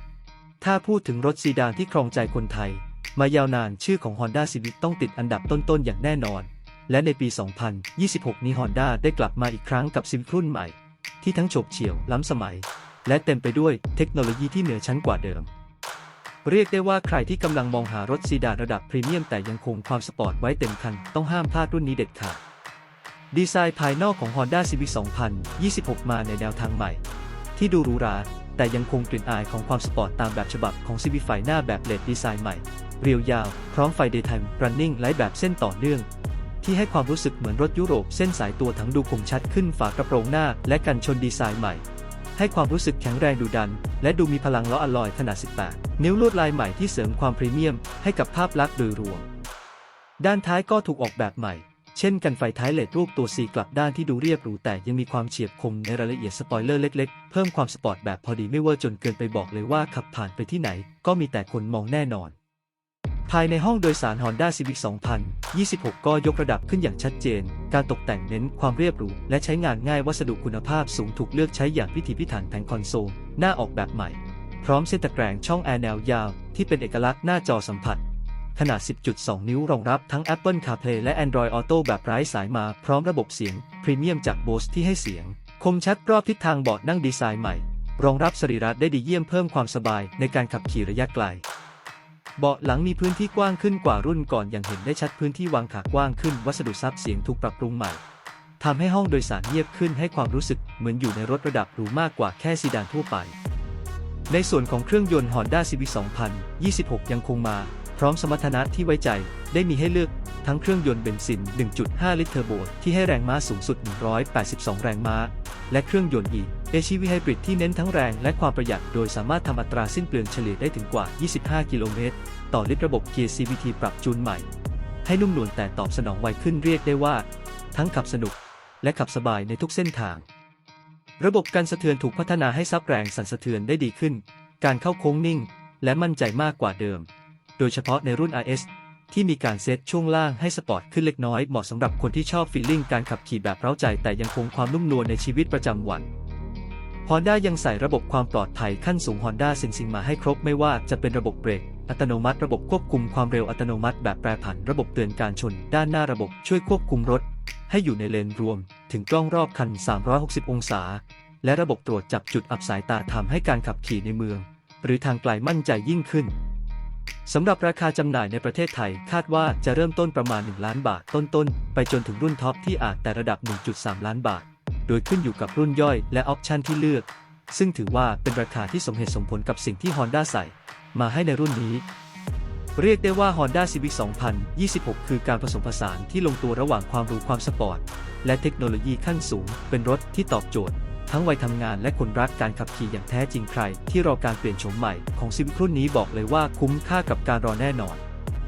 ถ้าพูดถึงรถซีดานที่ครองใจคนไทย มายาวนานชื่อของ Honda Civic ต้องติดอันดับต้นๆ อย่างแน่นอน และในปี 2026 นี้ Honda ได้กลับมาอีกครั้งกับ Civic รุ่นใหม่ ที่ทั้งโฉบเฉี่ยวล้ำสมัย และเต็มไปด้วยเทคโนโลยีที่เหนือชั้นกว่าเดิม เรียกได้ว่าใครที่กำลังมองหารถซีดานระดับพรีเมียมแต่ยังคงความสปอร์ตไว้เต็มคัน ต้องห้ามพลาดรุ่นนี้เด็ดขาด ดีไซน์ภายนอกของ Honda Civic 2026 มาในแนวทางใหม่ ที่ดูหรูหราแต่ยังคงกลิ่นอายของความสปอร์ตตามแบบฉบับของ Civic ไฟหน้าแบบเลดดีไซน์ใหม่ เรียวยาว พร้อมไฟ Daytime Running ไลท์แบบเส้นต่อเนื่อง ที่ให้ความรู้สึกเหมือนรถยุโรปเส้นสายตัวทั้งดูคมชัดขึ้นฝากระโปรงหน้า และกันชนดีไซน์ใหม่ ให้ความรู้สึกแข็งแรงดุดัน และดูมีพลังล้ออลลอยขนาด 18 นิ้วลวดลายใหม่ที่เสริมความพรีเมียมให้กับภาพลักษณ์โดยรวม ด้านท้ายก็ถูกออกแบบใหม่ เช่นกันไฟท้ายเลดรูปตัว C กลับด้านที่ดูเรียบหรูแต่ยังมีความเฉียบคมในรายละเอียดสปอยเลอร์เล็กๆ เพิ่มความสปอร์ตแบบพอดีไม่เวอร์จนเกินไปบอกเลยว่าขับผ่านไปที่ไหน ก็มีแต่คนมองแน่นอน ภายในห้องโดยสาร Honda Civic 2026 ก็ยกระดับขึ้นอย่างชัดเจน การตกแต่งเน้นความเรียบหรู และใช้งานง่ายวัสดุคุณภาพสูงถูกเลือกใช้อย่างพิถีพิถันแผงคอนโซลหน้าออกแบบใหม่ พร้อมเส้นตะแกรงช่องแอร์แนวยาว ที่เป็นเอกลักษณ์หน้าจอสัมผัส ขนาด 10.2 นิ้วรองรับทั้ง Apple CarPlay และ Android Auto แบบไร้สายมาพร้อมระบบเสียงพรีเมียมจาก Bose ที่ให้เสียง คมชัดรอบทิศทางเบาะนั่งดีไซน์ใหม่ รองรับสรีระได้ดีเยี่ยมเพิ่มความสบายในการขับขี่ระยะไกล เบาะหลังมีพื้นที่กว้างขึ้นกว่ารุ่นก่อนอย่างเห็นได้ชัดพื้นที่วางขากว้างขึ้น วัสดุซับเสียงถูกปรับปรุงใหม่ทำให้ห้องโดยสารเงียบขึ้นให้ความรู้สึกเหมือนอยู่ในรถระดับหรูมากกว่าแค่ซีดานทั่วไป ในส่วนของเครื่องยนต์ Honda Civic 2026 ยังคงมา พร้อมสมรรถนะที่ไว้ใจ ได้มีให้เลือกทั้งเครื่องยนต์เบนซิน 1.5 ลิตรเทอร์โบที่ให้แรงม้าสูงสุด 182 แรงม้า และเครื่องยนต์อี e HEV Hybrid ที่เน้นทั้งแรงและความประหยัดโดยสามารถทำอัตราสิ้นเปลืองเฉลี่ยได้ถึงกว่า 25 กิโลเมตร ต่อลิตรระบบเกียร์ CVT ปรับจูนใหม่ ให้นุ่มนวลแต่ตอบสนองไวขึ้นเรียกได้ว่า ทั้งขับสนุกและขับสบายในทุกเส้นทาง ระบบการสะเทือนถูกพัฒนาให้ซับแรงสั่นสะเทือนได้ดีขึ้น การเข้าโค้งนิ่ง และมั่นใจมากกว่าเดิม โดยเฉพาะในรุ่น RS ที่มีการเซตช่วงล่างให้สปอร์ตขึ้นเล็กน้อยเหมาะสำหรับคนที่ชอบฟีลลิ่งการขับขี่แบบเร้าใจแต่ยังคงความนุ่มนวลในชีวิตประจำวัน Honda ยังใส่ระบบความปลอดภัยขั้นสูง Honda Sensing มาให้ครบไม่ว่าจะเป็นระบบเบรกอัตโนมัติระบบควบคุมความเร็วอัตโนมัติแบบแปรผันระบบเตือนการชน ด้านหน้าระบบช่วยควบคุมรถ ให้อยู่ในเลนรวม ถึงกล้องรอบคัน 360 องศา และระบบตรวจจับจุดอับสายตาทำให้การขับขี่ในเมือง หรือทางไกลมั่นใจยิ่งขึ้นสำหรับราคาจำหน่ายในประเทศไทยคาดว่าจะเริ่มต้นประมาณ 1 ล้านบาทต้นๆ ไปจนถึงรุ่นท็อปที่อาจแต่ระดับ 1.3 ล้านบาท โดยขึ้นอยู่กับรุ่นย่อยและออปชันที่เลือก ซึ่งถือว่าเป็นราคาที่สมเหตุสมผลกับสิ่งที่ Honda ใส่ มาให้ในรุ่นนี้ เรียกได้ว่า Honda Civic 2026 คือการผสมผสานที่ลงตัวระหว่างความหรูความสปอร์ต และเทคโนโลยีขั้นสูง เป็นรถที่ตอบโจทย์ ทั้งวัยทำงานและคนรักการขับขี่อย่างแท้จริงใคร ที่รอการเปลี่ยนโฉมใหม่ของ Civic รุ่นนี้บอกเลยว่าคุ้มค่ากับการรอแน่นอน